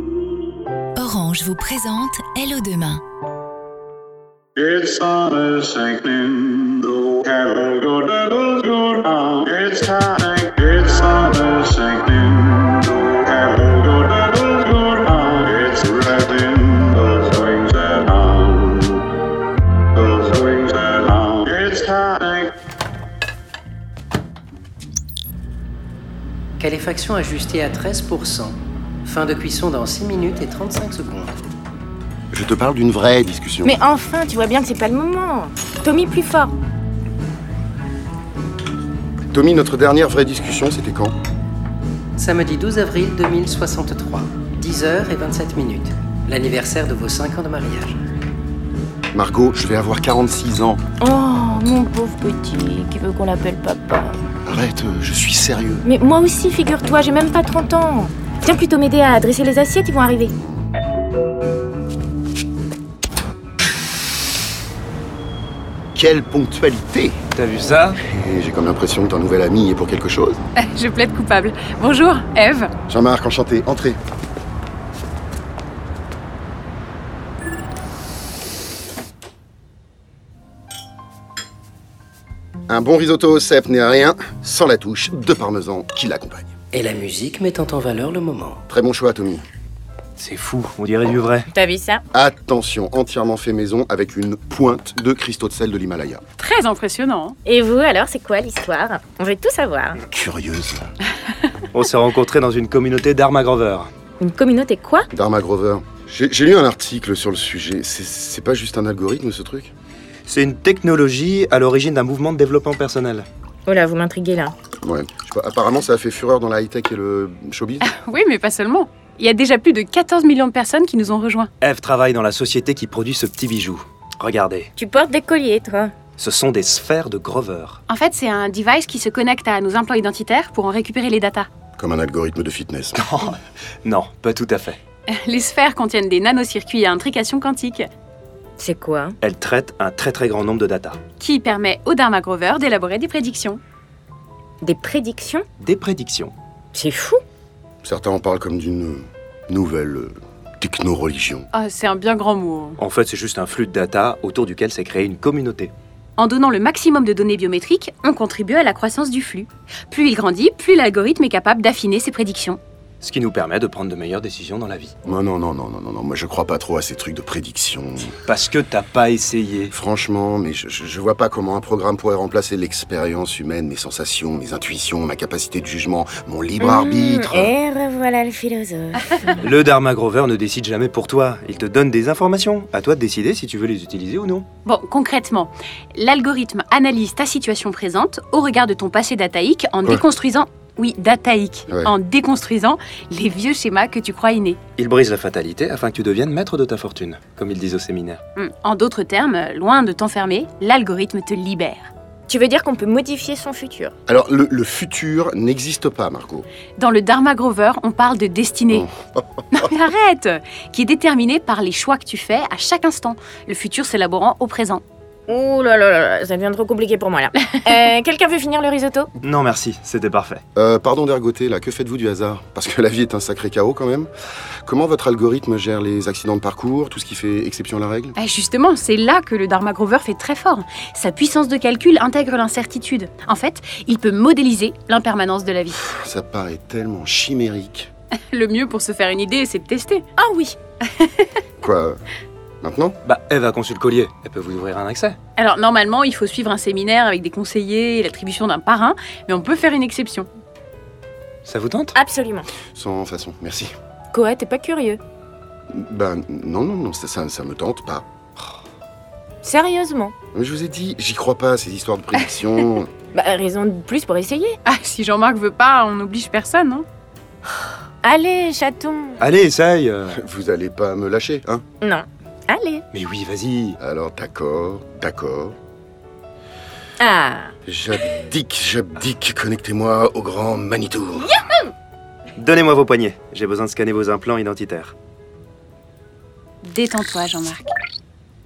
Orange vous présente Hello Demain. It's on a sinking, the cattle go down, go down. It's time, it's on a sinking, the cattle go down, go down. It's rising, the swings are down, the swings are down. It's time. Qualifaction ajustée à 13%. Fin de cuisson dans 6 minutes et 35 secondes. Je te parle d'une vraie discussion. Mais enfin, tu vois bien que c'est pas le moment. Tommy, plus fort. Tommy, notre dernière vraie discussion, c'était quand Samedi 12 avril 2063. 10h et 27 minutes. L'anniversaire de vos 5 ans de mariage. Margot, je vais avoir 46 ans. Oh, mon pauvre petit, qui veut qu'on l'appelle papa. Arrête, euh, je suis sérieux. Mais moi aussi, figure-toi, j'ai même pas 30 ans. Viens plutôt m'aider à dresser les assiettes, ils vont arriver. Quelle ponctualité T'as vu ça Et J'ai comme l'impression que ton nouvel ami est pour quelque chose. Je plaide coupable. Bonjour, Eve. Jean-Marc, enchanté, entrez. Un bon risotto au cèpe n'est rien sans la touche de parmesan qui l'accompagne. Et la musique mettant en valeur le moment. Très bon choix, Tommy. C'est fou, on dirait du vrai. T'as vu ça Attention, entièrement fait maison avec une pointe de cristaux de sel de l'Himalaya. Très impressionnant. hein. Et vous, alors, c'est quoi l'histoire On veut tout savoir. Curieuse. On s'est rencontrés dans une communauté d'armes à Grover. Une communauté quoi Dharma Grover. J'ai j'ai lu un article sur le sujet. C'est- C'est pas juste un algorithme, ce truc C'est une technologie à l'origine d'un mouvement de développement personnel. Oh là, vous m'intriguez là. Ouais. Je sais pas, apparemment, ça a fait fureur dans la high-tech et le showbiz. Oui, mais pas seulement. Il y a déjà plus de 14 millions de personnes qui nous ont rejoints. Eve travaille dans la société qui produit ce petit bijou. Regardez, Tu portes des colliers, toi. ce sont des sphères de Grover. En fait, c'est un device qui se connecte à nos implants identitaires pour en récupérer les datas. Comme un algorithme de fitness. Oh, non, pas tout à fait. Les sphères contiennent des nanocircuits à intrication quantique C'est quoi Elle traite un très très grand nombre de data. qui permet au Dharma Grover d'élaborer des prédictions. Des prédictions Des prédictions. C'est fou. Certains en parlent comme d'une euh, nouvelle euh, techno-religion. Oh, c'est un bien grand mot. hein. En fait, c'est juste un flux de data autour duquel s'est créée une communauté. En donnant le maximum de données biométriques, on contribue à la croissance du flux. Plus il grandit, plus l'algorithme est capable d'affiner ses prédictions. Ce qui nous permet de prendre de meilleures décisions dans la vie. Non, non, non, non, non, non, non. Moi, je crois pas trop à ces trucs de prédiction. Parce que t'as pas essayé. Franchement, mais je, je- je vois pas comment un programme pourrait remplacer l'expérience humaine, mes sensations, mes intuitions, ma capacité de jugement, mon libre arbitre. Mmh, et revoilà le philosophe. Le Dharma Grover ne décide jamais pour toi. Il te donne des informations. À toi de décider si tu veux les utiliser ou non. Bon, concrètement, l'algorithme analyse ta situation présente au regard de ton passé dataïque en Ouais. déconstruisant, oui, dataïque, Ouais. en déconstruisant les vieux schémas que tu crois innés. Il brise la fatalité afin que tu deviennes maître de ta fortune, comme ils disent au séminaire. Hmm, En d'autres termes, loin de t'enfermer, l'algorithme te libère. Tu veux dire qu'on peut modifier son futur Alors, le, le futur n'existe pas, Margot. Dans le Dharma Grover, on parle de destinée. Oh. non mais arrête Qui est déterminée par les choix que tu fais à chaque instant, le futur s'élaborant au présent. Oh là là là, là, ça devient trop compliqué pour moi là. Euh, Quelqu'un veut finir le risotto Non merci, c'était parfait. Euh, pardon d'ergoter, là, que faites-vous du hasard Parce que la vie est un sacré chaos quand même. Comment votre algorithme gère les accidents de parcours, tout ce qui fait exception à la règle Bah, justement, c'est là que le Dharma Grover fait très fort. Sa puissance de calcul intègre l'incertitude. En fait, il peut modéliser l'impermanence de la vie. Ça paraît tellement chimérique. Le mieux pour se faire une idée, c'est de tester. Ah oui Quoi euh, Maintenant Bah, Eve a conçu le collier. Elle peut vous ouvrir un accès. Alors normalement, il faut suivre un séminaire avec des conseillers et l'attribution d'un parrain, mais on peut faire une exception. Ça vous tente Absolument. Sans façon, merci. Quoi, t'es pas curieux Ben non, non, non, ça, ça, ça me tente pas. Sérieusement Mais Je vous ai dit, j'y crois pas, ces histoires de prédiction. Bah, raison de plus pour essayer. Ah, si Jean-Marc veut pas, on n'oblige personne. Hein. Allez, chaton Allez, essaye euh. vous allez pas me lâcher, hein Non. Allez. Mais oui, vas-y. Alors d'accord, d'accord. Ah. J'abdique, j'abdique, connectez-moi au grand Manitou. Donnez-moi vos poignets. J'ai besoin de scanner vos implants identitaires. Détends-toi, Jean-Marc.